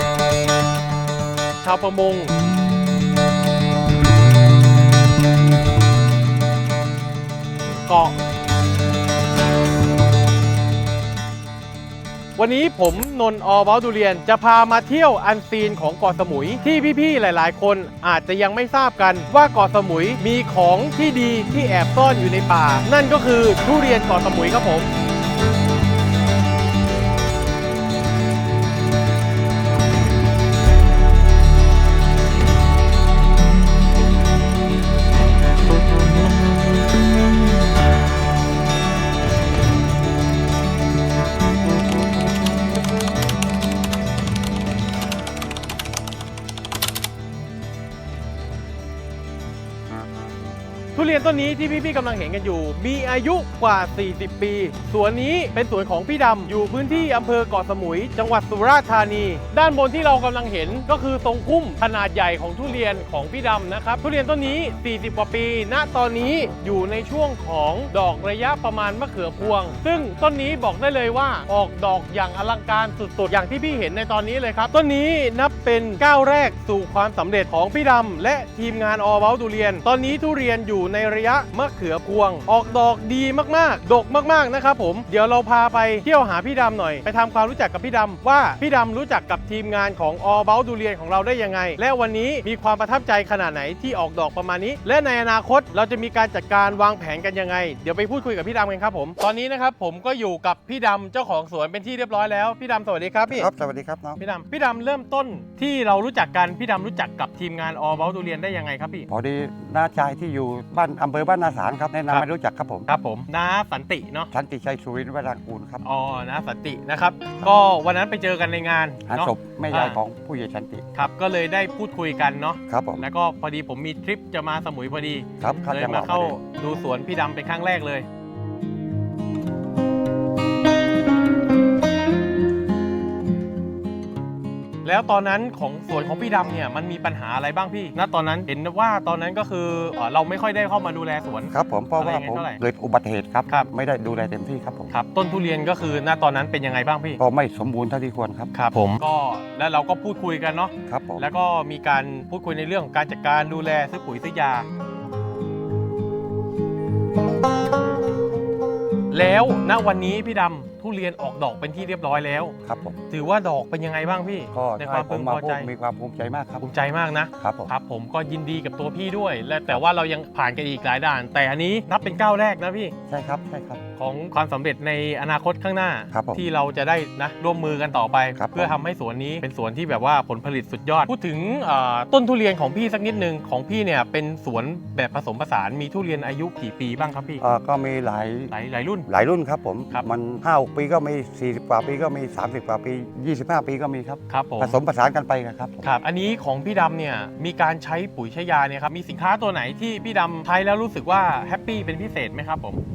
ชาวประมง วันนี้ผมนนท์อวัลดูเรียนจะพามาเที่ยวอันซีนของเกาะสมุย ที่พี่ๆหลายๆ คนอาจจะยังไม่ทราบกันว่าเกาะสมุยมีของที่ดีที่แอบซ่อนอยู่ในป่า นั่นก็คือทุเรียนเกาะสมุยครับผม ทุเรียนต้นนี้ที่พี่ๆกำลังเห็นกันอยู่ มีอายุกว่า 40 ปี สวนนี้เป็นสวนของพี่ดำ อยู่พื้นที่อำเภอเกาะสมุย จังหวัดสุราษฎร์ธานี ด้านบนที่เรากำลังเห็นก็คือทรงพุ่มขนาดใหญ่ของทุเรียนของพี่ดำนะครับ ทุเรียนต้นนี้ 40 กว่าปี ณ ตอนนี้อยู่ในช่วงของดอกระยะประมาณมะเขือพวง ซึ่งต้นนี้บอกได้เลยว่าออกดอกอย่างอลังการสุดๆ อย่างที่พี่เห็นในตอนนี้เลยครับ ต้นนี้นับเป็นก้าวแรกสู่ความสำเร็จของพี่ดำและทีมงานออเวลดูเรียน ตอนนี้ทุเรียนอยู่ในระยะมะเขือพวง ออกดอกดีมากๆ ดกมากๆนะครับผม เดี๋ยวเราพาไปเที่ยวหาพี่ดำหน่อย ไปทำความรู้จักกับพี่ดำว่าพี่ดำรู้จักกับทีมงานของออเวลดูเรียนของเราได้ยังไง และวันนี้มีความประทับใจขนาดไหนที่ออกดอกประมาณนี้ และในอนาคตเราจะมีการจัดการวางแผนกันยังไง เดี๋ยวไปพูดคุยกับพี่ดำกันครับผม ตอนนี้นะครับผมก็อยู่กับพี่ดำเจ้าของสวนเป็นที่เรียบร้อยแล้ว พี่ดำสวัสดีครับพี่ ครับ สวัสดีครับน้อง พี่ดำพี่ดำเริ่มต้นที่เรารู้จักกัน พี่ดำรู้จักกับทีมงานออเวลดูเรียนได้ยังไงครับพี่ พอดีน้าชายที่อยู่บ้านอำเภอบ้านนาสารครับแนะครับนำให้รู้จักครับผมครับผมน้าสันติเนาะชันติชัยสุรินทร์วรางกูลครับอ๋อน้าสันตินะครับ ก็วันนั้นไปเจอกันในงานหาเนาะศพแม่ยายอ่าของผู้ใหญ่ชันติครับก็เลยได้พูดคุยกันเนาะครับผมแล้วก็พอดีผมมีทริปจะมาสมุยพอดีครับข้าเลยจังหมาวัดเข้าพอดีดูสวนพี่ดำเป็นครั้งแรกเลย แล้วตอนนั้นของสวนของพี่ดำเนี่ยมันมีปัญหาอะไรบ้างพี่ ณตอนนั้นเห็นว่าตอนนั้นก็คือเอ่อเราไม่ค่อยได้เข้ามาดูแลสวน ครับผมเพราะอะไรว่ายังไงผมเท่าไหร่เกิดอุบัติเหตุครับ ครับ ไม่ได้ดูแลเต็มที่ครับผมครับต้นทุเรียนก็คือณตอนนั้นเป็นยังไงบ้างพี่ก็ไม่สมบูรณ์เท่าที่ควรครับครับผมก็แล้วเราก็พูดคุยกันเนาะครับผมแล้วก็มีการพูดคุยในเรื่องของการจัดการดูแลซื้อปุ๋ยซื้อยา แล้วณวันนี้พี่ดำทุเรียนออกดอกเป็นที่เรียบร้อยแล้ว ครับผมถือว่าดอกเป็นยังไงบ้างพี่ก็ในคใช่วามผพึมงมาพอพูใจดมีความภูมิใจมากครับภูมิใจมากนะ ครับผม ครับผมก็ยินดีกับตัวพี่ด้วย และแต่ว่าเรายังผ่านกันอีกหลายด่าน แต่อันนี้นับเป็นก้าวแรกนะพี่ ใช่ครับใช่ครับ ของความสำเร็จในอนาคตข้างหน้า ครับผมที่เราจะได้นะร่วมมือกันต่อไป ครับเพื่อทำให้สวนนี้เป็นสวนที่แบบว่าผลผลิตสุดยอด พูดถึงเอ่อต้นทุเรียนของพี่สักนิดนึงของพี่เนี่ยเป็นสวนแบบผสมผสานมีทุเรียนอายุกี่ปีบ้างครับพี่เอ่อก็มีหลายหลายหลายรุ่น หลายรุ่นครับผมครับ มันห้าหกปีก็มี 40 กว่าปีก็มี 30 กว่าปี 25 ปีก็มีครับ ครับผมผสมผสานกันไปครับผมครับ อันนี้ของพี่ดำเนี่ยมีการใช้ปุ๋ยใช้ยาเนี่ยครับมีสินค้าตัวไหนที่พี่ดำใช้แล้วรู้สึกว่าแฮปปี้เป็นพิเศษไหมครับผม